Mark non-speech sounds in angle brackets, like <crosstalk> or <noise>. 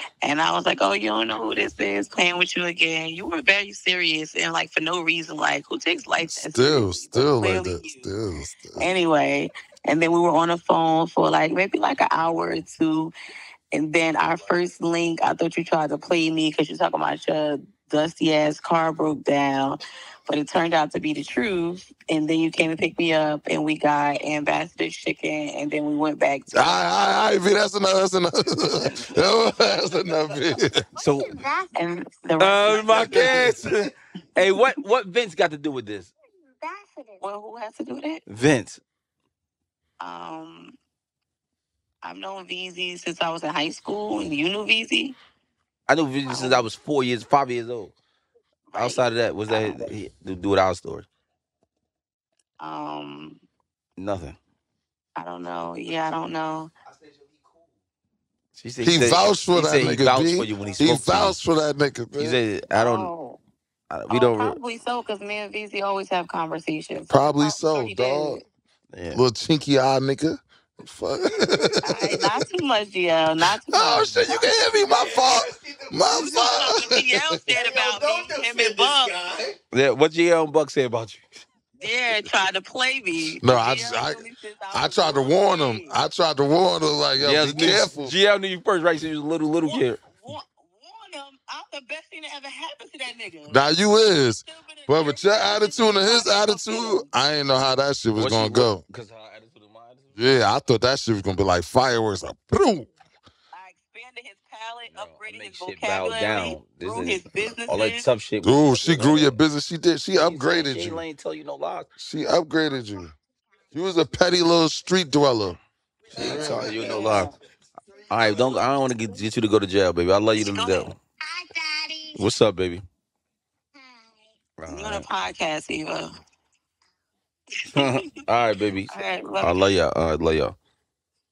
And I was like, oh, you don't know who this is playing with you again. You were very serious and like for no reason, like who takes life Still, still like that. Still, still. Anyway, and then we were on the phone for like maybe like an hour or two. And then our first link, I thought you tried to play me because you're talking about your dusty ass car broke down. But it turned out to be the truth. And then you came to pick me up and we got ambassador chicken. And then we went back to All right, all right, V, that's enough. That's enough. <laughs> that's enough, So, and the oh my kids. <laughs> hey, what what Vince got to do with this? Well, who has to do that? Vince. Um, I've known VZ since I was in high school, and you knew VZ. I knew Vinny since I was four years, five years old. Right. Outside of that, was that he, to do with our story? Um, Nothing. I don't know. Yeah, I don't know. She said He said- vouched for he that said he nigga, vouched B. for you when he He spoke to vouched for that nigga, man. He said, "I don't. Oh, I, we oh, don't." Probably so, because me and VZ always have conversations. Probably I'm so, dog. Yeah. Little chinky eye nigga. Fuck. Alright, not too much, GL. Not too <laughs> oh, much. oh shit, you can hear me. My fault. <laughs> My You know what fault. GL <laughs> said about me, him and Buck. Yeah. What GL and Buck say about you? Yeah, tried to play me. No, I just- I- really I tried to warn him. I tried to warn him, like, yo, GL be careful. GL knew you first, right? So you was a little little kid. Warn, warn him. I'm the best thing that ever happened to that nigga. Now you is. Still been a- But with your attitude and his attitude, you. I ain't know how that shit was gonna go. Because her attitude and my attitude. Yeah, I thought that shit was gonna be like fireworks. Like, boom. I expanded his palate, No, upgraded his vocabulary, down. Grew his businesses. all that tough shit. Dude, she grew your business. She did. She She ain't- upgraded She ain't you. ain't tell you no lies. She upgraded you. You was a petty little street dweller. She ain't telling you no lies. All right, don't. I don't want to get, get you to go to jail, baby. I love you to Go death. ahead. Hi, Daddy. What's up, baby? Hi. All You on a podcast, Eva. <laughs> All right baby. All right, I love love y'all. All right, love y'all.